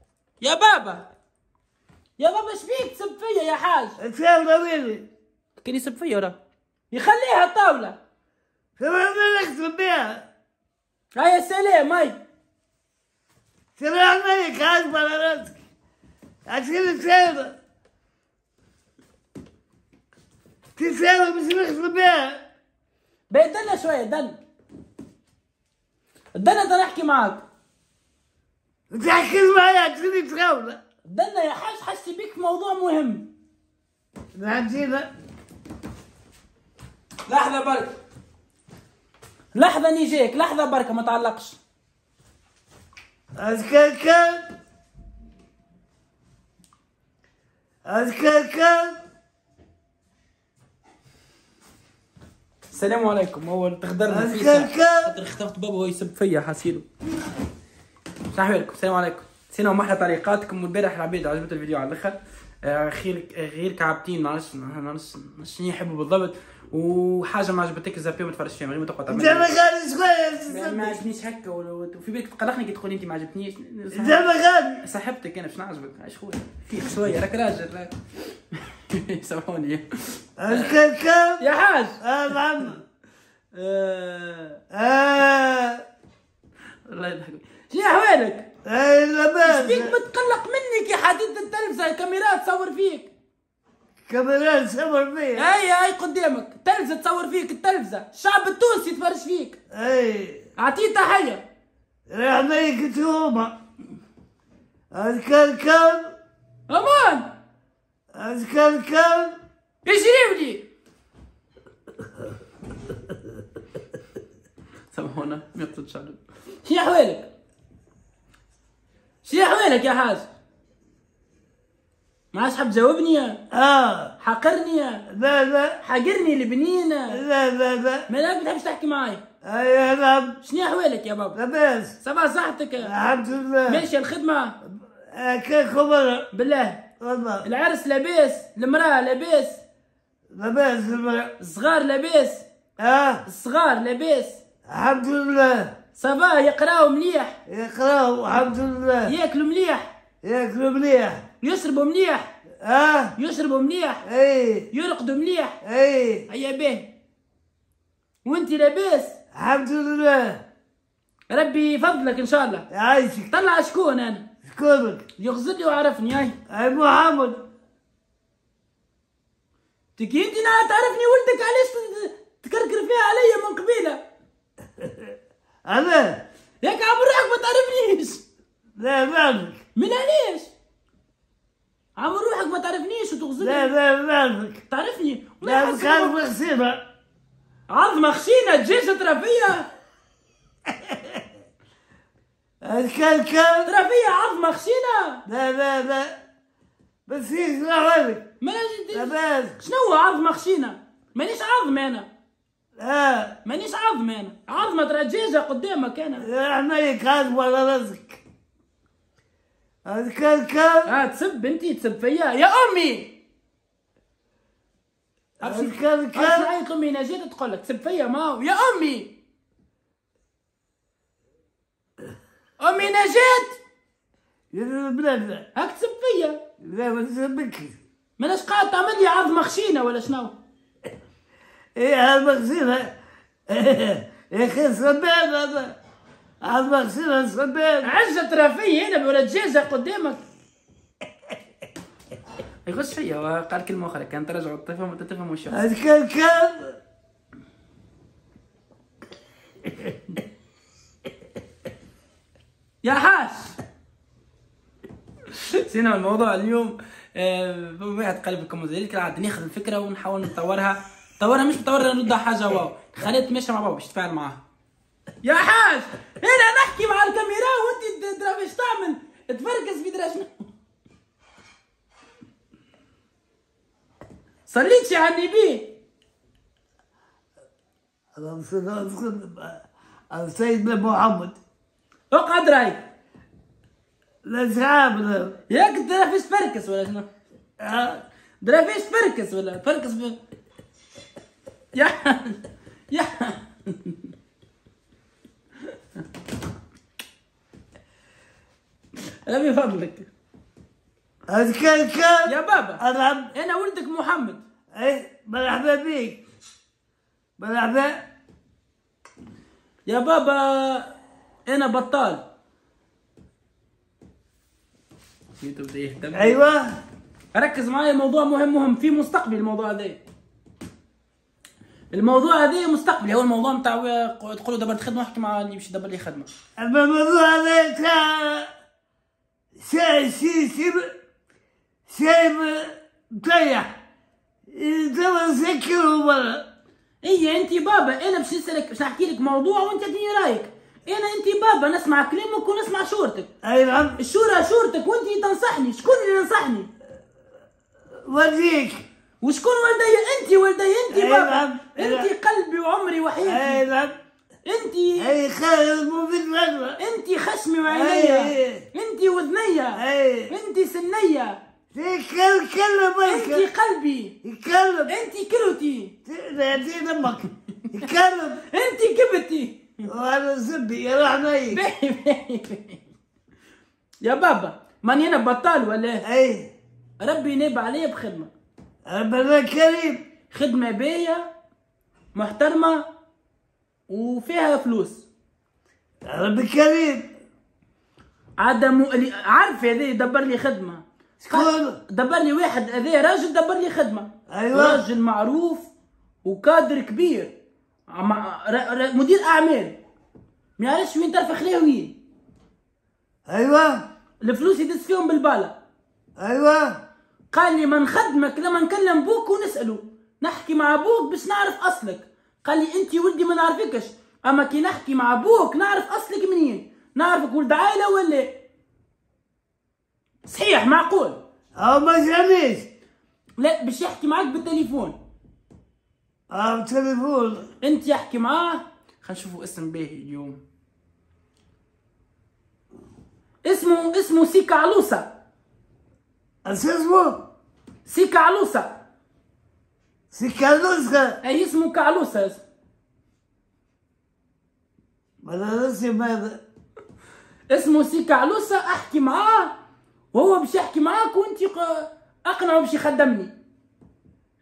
يا بابا يا بابا إيش فيك تسب فيا يا حاج كان يسب فيا ورا يخليها الطاولة سمعنا نخدم بها هيا سلام هاي سمعنا لك عاجب على راسك عشان تساوي تساوي مش نخدم بها بيدنا شوية دن دنا ده نحكي معاك. تحكي معايا عشان تخاونا دنا يا حاج حسي بيك موضوع مهم. نعجينا لحظة بركة. لحظة نيجيك لحظة بركة ما تعلقش. أذكر كان أذكر كان السلام عليكم. هو تخدرنا فيه خاطر خطفت بابا وهو يسب فيا حاسيلو شنو احوالكم السلام عليكم. سينا محلى طريقاتكم. والبارح العباد عجبت الفيديو على الأخر. آه، خير غير كعبتين ما نعرفش ما نعرفش شنو يحبوا بالضبط. وحاجة ما عجبتك زابي وما تفرجش فيها من غير ما تقعد تعمل. ما غادي ما- ما عجبنيش هكا. وفي بالك تقلقني كي تقولي انت ما عجبتنيش. أنت ما غادي. صاحبتك أنا شنو عجبك؟ عايش خويا. فيك شوية. راك راجل راك. سامحوني كان يا حاج. نعم آه، آه الله يضحك. شنو احوالك؟ أي لباس فيك متقلق منك يا حديد؟ التلفزة الكاميرات تصور فيك. كاميرات صور فيها هاي هاي قدامك. التلفزة تصور فيك التلفزة. الشعب التونسي يتفرج فيك. أي. أعطيه تحية. رحميك توما أذكر كان أمان. أذكر كان يجري لي سامحونا ما يقصدش عليك شنو احوالك؟ شنو احوالك يا حاج؟ ما عادش حاب تجاوبني آه. حقرني لا لا. حقرني البنينة لا لا لا. مالك بتحبش تحكي معاي أي نعم شنو احوالك يا بابا؟ لباس صباح صحتك الحمد لله. ماشي الخدمة. آه، كيف خبر بالله. والله العرس لاباس المرأة لاباس. المرء الصغار لاباس. آه الصغار لاباس. الحمد لله. صباح يقراو مليح. يقراوا الحمد لله. ياكلوا مليح. ياكلوا مليح. يشربوا مليح. آه يشربوا مليح. إي. يرقدوا مليح. إي. هيا به وانت لاباس. الحمد لله. ربي يفضلك إن شاء الله. يعيشك. طلع شكون أنا؟ يغزل لي وعرفني هاي أي محمد. تكي أنت نا تعرفني؟ ولدك علاش تكركر فيها عليا من قبيلة. أنا ياك عم روحك ما تعرفنيش. لا بعرفك من علاش عم روحك ما تعرفنيش وتغزل لا لا بعرفك تعرفني؟ لا كان مغسيبة عظمه خشينه دجاجه ترى كان ترى فيها عظمة خشينه لا لا لا. بس هيك لك ما لا لا- بس شنو عظمة خشينه مانيش عظم أنا. آه مانيش عظم أنا. عظمة ترى دجاجه قدامك أنا. رحميك عاد ولا رزقك كان كان آه تسب انتي تسب فيا. يا أمي! كان عيط امي نجيت تقول لك تسب فيا ما هو. يا أمي! امي نجيت يا بلاد. هاك تسب فيا. لا ما تسبك ماناش قاعد تعمل لي عظمه خشينه ولا شنو؟ إيه هالمغسيلة يا أخي صبان هذا هالمغسيلة صبان عجة ترى فيا هنا ولا دجاجه قدامك. يغش فيا وقال كلمة أخرى كان ترجع تفهم وانت تفهم وش كان كان يا حاج سينا الموضوع اليوم آه، واحد قلب لكم زي كالعادة ناخذ الفكرة ونحاول نطورها. نطورها مش نطورها نردها حاجة. واو. خليت ماشية مع بابا باش تتفاعل معاها يا حاج هنا نحكي مع الكاميرا وانت تدرى باش تعمل. تفركس في درا شنو صليتش على النبي اللهم صل على سيدنا- على سيدنا محمد. اقعد رايك لا تعامل ياك ترى فيش تفركس ولا شنو؟ آه، درا فيش تفركس ولا؟ تفركس في يا يا ربي فضلك كان يا بابا. العب أنا ولدك محمد. إيه مرحبا بيك. مرحبا يا بابا أنا بطال. يوتيوب يهتم أيوه. ركز معايا موضوع مهم مهم. في مستقبل الموضوع هذا الموضوع هذا مستقبلي هو الموضوع نتاع تقولوا دبرت خدمه احكي مع اللي باش يدبر لي خدمة. أما الموضوع هذا تاع شيء شيء شيء شيء مطيح. توا نسكروا برا اي انت بابا أنا باش نسألك باش نحكي لك موضوع وأنت تديني رأيك. أنا انت بابا نسمع كلامك ونسمع شورتك. اي نعم الشورى شورتك وانت تنصحني. شكون اللي ينصحني وديك وشكون والدي؟ انت والدي انت أي بابا. نعم. انت قلبي وعمري اي وحياتي نعم انت أي خير مفيد مرة انت خشمي. وعينيا. انت وذنيا انت سنية كلم انت قلبي. يتكلم انت كلوتي. يعطي دمك. يتكلم انت كبتي. وأنا زبي يا رحمي. يا بابا ماني أنا بطال ولا؟ اي ربي ينيب عليا بخدمة ربنا كريم خدمة باهية محترمة وفيها فلوس ربي كريم عدم عارف هذا يدبر لي خدمة شكون؟ دبر لي واحد هذا راجل دبر لي خدمة أيوة. راجل معروف وكادر كبير مدير أعمال. ما يعرفش وين ترفخ ليه وين أيوه. الفلوس يدس فيهم بالبالة. أيوه. قال لي من خدمك لما نكلم بوك ونسأله. نحكي مع بوك باش نعرف أصلك. قال لي أنت ولدي ما نعرفكش. أما كي نحكي مع بوك نعرف أصلك منين. نعرفك ولد عائلة ولا صحيح معقول. أو ما جانيش. لا باش يحكي معاك بالتليفون. أو تليفون أنت يحكي معاه. خلينا نشوفوا اسم باهي اليوم. اسمه اسمه سيكا علوسة اسمه؟ سيكا علوسة سكالوسكا أي اسمه كعلوسة اسمه. ما نسي ماذا اسمه سيكا علوسة أحكي معاه. وهو باش يحكي معاك وانت أقنعه باش يخدمني.